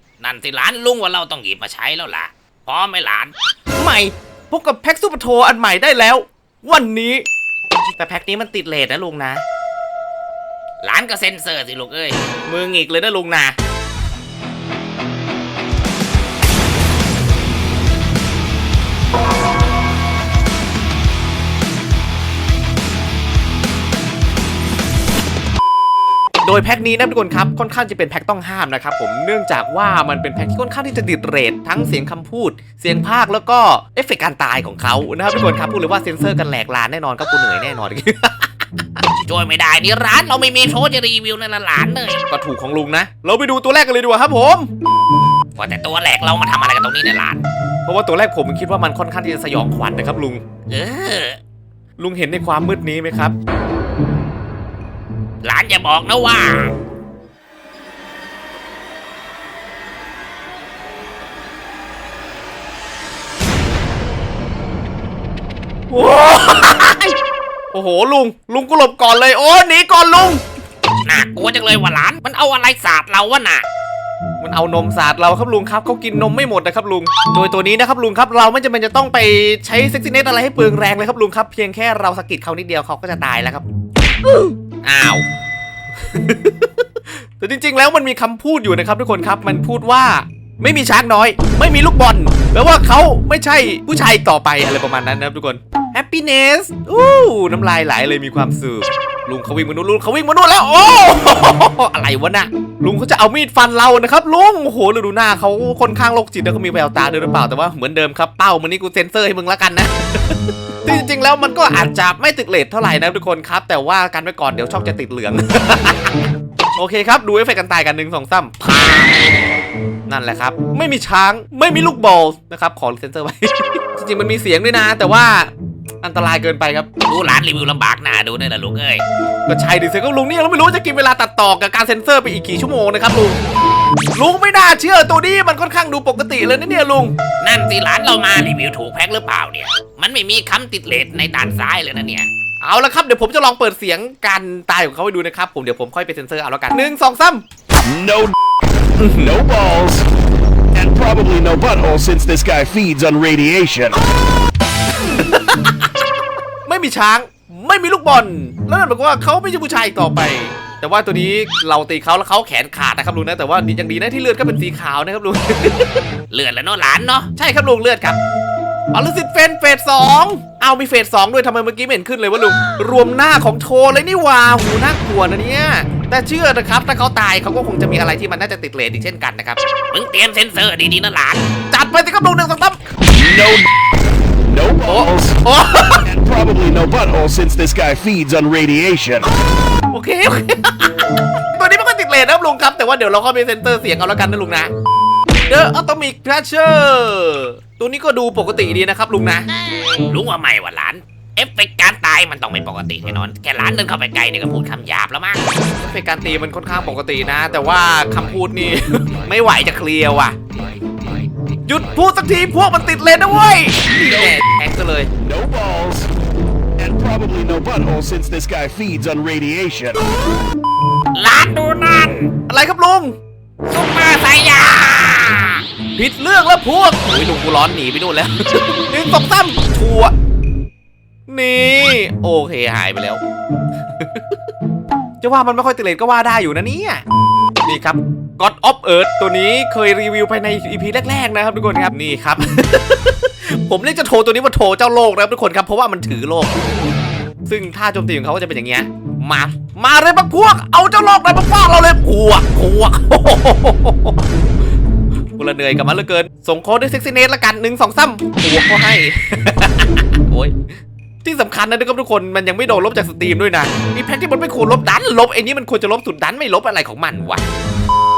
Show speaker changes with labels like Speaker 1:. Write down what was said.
Speaker 1: นั่นสิหลานลุงว่าเราต้องหยิบมาใช้แล้วล่ะพร้อมไหมหลาน
Speaker 2: ใหม่พบกับแพ็กซูเปอร์โทรอันใหม่ได้แล้ว วันนี้ แต่แพ็กนี้มันติดเลทนะลุงนะ
Speaker 1: หลานก็เซ็นเซอร์สิลูกเอ้ย
Speaker 2: มือหงิกเลยนะลุงนะ โดยแพ็กนี้นะทุกคนครับค่อนข้างจะเป็นแพ็กต้องห้ามนะครับผมเนื่องจากว่ามันเป็นแพ็กที่ค่อนข้างที่จะดิดเรททั้งเสียงคำพูด เสียงภาคแล้วก็เอฟเฟกต์การตายของเขานะครับทุกคนครับพูดเลยว่าเซนเซอร์กันแหลกลานแน่นอนครับกูเหนื่อยแน่นอน
Speaker 1: ช่วยไม่ได้นี่ร้านเราไม่มีโชว์จะรีวิวนั่นนะหลานเลย
Speaker 2: ก็ถูกของลุงนะ เราไปดูตัวแรกกันเลยดีกว่าครับผม
Speaker 1: ว่าแต่ตัวแหลกเรามาทำอะไรกันตรงนี้เนี่ยหลาน
Speaker 2: เพราะว่าตัวแรกผมคิดว่ามันค่อนข้างที่จะสยองขวัญนะครับลุง
Speaker 1: เออ
Speaker 2: ลุงเห็นในความมืดนี้ไหมครับ
Speaker 1: หลานอย่าบอกนะว่า
Speaker 2: โอ้ยโอ้โหลุง ลุงก็หลบก่อนเลย โอ้หนีก่อนลุง
Speaker 1: น่ากลัวจังเลยว่าหลาน มันเอาอะไรสาดเราวะน่ะ
Speaker 2: มันเอานมสาดเราครับลุงครับเขากินนมไม่หมดนะครับลุง โดยตัวนี้นะครับลุงครับเราไม่จำเป็นจะต้องไปใช้เซ็กซี่เนตอะไรให้เปลืองแรงเลยครับลุงครับ เพียงแค่เราสะกิดเขานิดเดียวเขาก็จะตายแล้วครับ
Speaker 1: อ้าว
Speaker 2: แต่จริงๆ แล้วมันมีคำพูดอยู่นะครับทุกคนครับ มันพูดว่าไม่มีช้างน้อย ไม่มีลูกบอลแปลว่าเขาไม่ใช่ผู้ชายต่อไปอะไรประมาณนั้นนะครับทุกคน happiness อู้น้ำลายไหลเลยมีความสุขลุงเขาวิ่งมานู่นลุงเขาวิ่งมานู่นแล้วโอ้อะไรวะน่ะลุงเขาจะเอามีดฟันเรานะครับลุงโอ้โหดูหน้าเขาค่อนข้างโรคจิตแล้วก็มีแววตาด้วยหรือเปล่าแต่ว่าเหมือนเดิมครับเป้ามันนี่กูเซ็นเซอร์ให้มึงแล้วกันนะ จริงๆแล้วมันก็อาจจะไม่ติดเลทเท่าไหร่นะทุกคนครับ แต่ว่ากันไว้ก่อนเดี๋ยวช่องจะติดเหลือง โอเคครับ ดูเอฟเฟกต์กันตายกันหนึ่งสองสามพานั่นแหละครับ ไม่มีช้างไม่มีลูกบอลนะครับ ขอเซนเซอร์ไว้ จริงๆมันมีเสียงด้วยนะ แต่ว่าอันตรายเกินไปครับ
Speaker 1: ดูหลานรีวิวลำบากหน้าดูเนี่ยนะลูกเอ้ย
Speaker 2: ก็ใช่ดิเซก็ลุงนี่เราไม่รู้ว่าจะกินเวลาตัดต่อกับการเซ็นเซอร์ไปอีกกี่ชั่วโมงนะครับลุง ลุงไม่น่าเชื่อตัวนี้มันค่อนข้างดูปกติเลยนะเนี่ยลุง
Speaker 1: นั่นสิหลานเรามารีวิวถูกแพ็คหรือเปล่าเนี่ย มันไม่มีคำติดเลทในด้านซ้ายเลยนะเนี่ย
Speaker 2: เอาละครับเดี๋ยวผมจะลองเปิดเสียงการตายของเขาให้ดูนะครับผมเดี๋ยวผมค่อยไปเซ็นเซอร์เอาแล้วกันหนึ่งสองสาม
Speaker 3: No, no balls, and probably no butthole since this guy feeds on radiation.
Speaker 2: ไม่มีช้าง ไม่มีลูกบอล แล้วนั่นหมายความว่าเขาไม่ใช่ผู้ชายอีกต่อไป แต่ว่าตัวนี้เราตีเขาแล้วเขาแขนขาดนะครับลุงนะแต่ว่ายังดีนะที่เลือดก็เป็นสีขาวนะครับลุง
Speaker 1: เลือดแล้วเนาะหลานเนาะ
Speaker 2: ใช่ครับลุงเลือดครับเอาละสิเฟนเฟสสองเอามีเฟสสองด้วยทำไมเมื่อกี้ไม่เห็นขึ้นเลยวะลุงรวมหน้าของโทเลยนี่หว่าหูน่ากลัวนะเนี่ยแต่เชื่อนะครับถ้าเขาตายเขาก็คงจะมีอะไรที่มันน่าจะติดเลนอีกเช่นกันนะครับ
Speaker 1: มึงเตรียมเซ็นเซอร์ดีๆนะหลาน
Speaker 2: จัดไปสิครับลุงหนึ่งสองสาม
Speaker 3: No, no balls,
Speaker 2: โอ้
Speaker 3: and probably no butthole since this guy feeds on radiation.
Speaker 2: โอเคโอเค ตัวนี้ไม่ค่อยติดเลนนะครับลุงครับ แต่ว่าเดี๋ยวเราเข้าไปเซ็นเตอร์เสียงเอาแล้วกันนะลุงนะ The Atomic Crusher ตัวนี้ก็ดูปกติดีนะครับลุงนะ
Speaker 1: รู้ว่าไม่ว่าหลาน เอฟเฟกต์การตายมันต้องไม่ปกติแน่นอน แค่หลานเดินเข้าไปใกล้เนี่ยก็พูดคำหยาบแล้วมั้ง
Speaker 2: เป็นการตีมันค่อนข้างปกตินะ แต่ว่าคำพูดนี่ ไม่ไหวจะเคลียร์ว่ะหยุดพูดสักทีพวกมันติดเลนนะเว้ยนี่แน่แท็กซะเลย
Speaker 3: No balls, and probably no butthole since this guy feeds on radiation.
Speaker 1: หลานดูนั่น
Speaker 2: อะไรครับลุง
Speaker 1: ซุปเปอร์ไซยา
Speaker 2: ผิดเรื่องแล้วพวกโอ้ยลุงกูร้อนหนีไปนู่นแล้ว หนึ่งสองสามทัวนี่ โอเคหายไปแล้ว จะว่ามันไม่ค่อยติดเลนก็ว่าได้อยู่นะเนี่ย นี่ครับ God of Earth ตัวนี้เคยรีวิวไปใน EP แรก ๆ นะครับทุกคนครับ นี่ครับ ผมเรียกจะโทตัวนี้ว่าโทเจ้าโลกนะครับทุกคนครับเพราะว่ามันถือโลก ซึ่งท่าโจมตีของเขาก็จะเป็นอย่างเงี้ยมา มาเลยพวกพวก เอาเจ้าโลกไปมาฟาดเราเลยพวกพวกกูละเหนื่อยกับมันเหลือเกิน ส่งโค้ดด้วยเซ็กซี่เนสละกันหนึ่งสองสามหัวเขาให้ โอ้ยที่สำคัญนะครับทุกคนมันยังไม่โดนลบจากสตรีมด้วยนะ มีแพ็คที่มันไม่ควรลบดัน ลบไอ้นี้มันควรจะลบสุดดันไม่ลบอะไรของมันวะ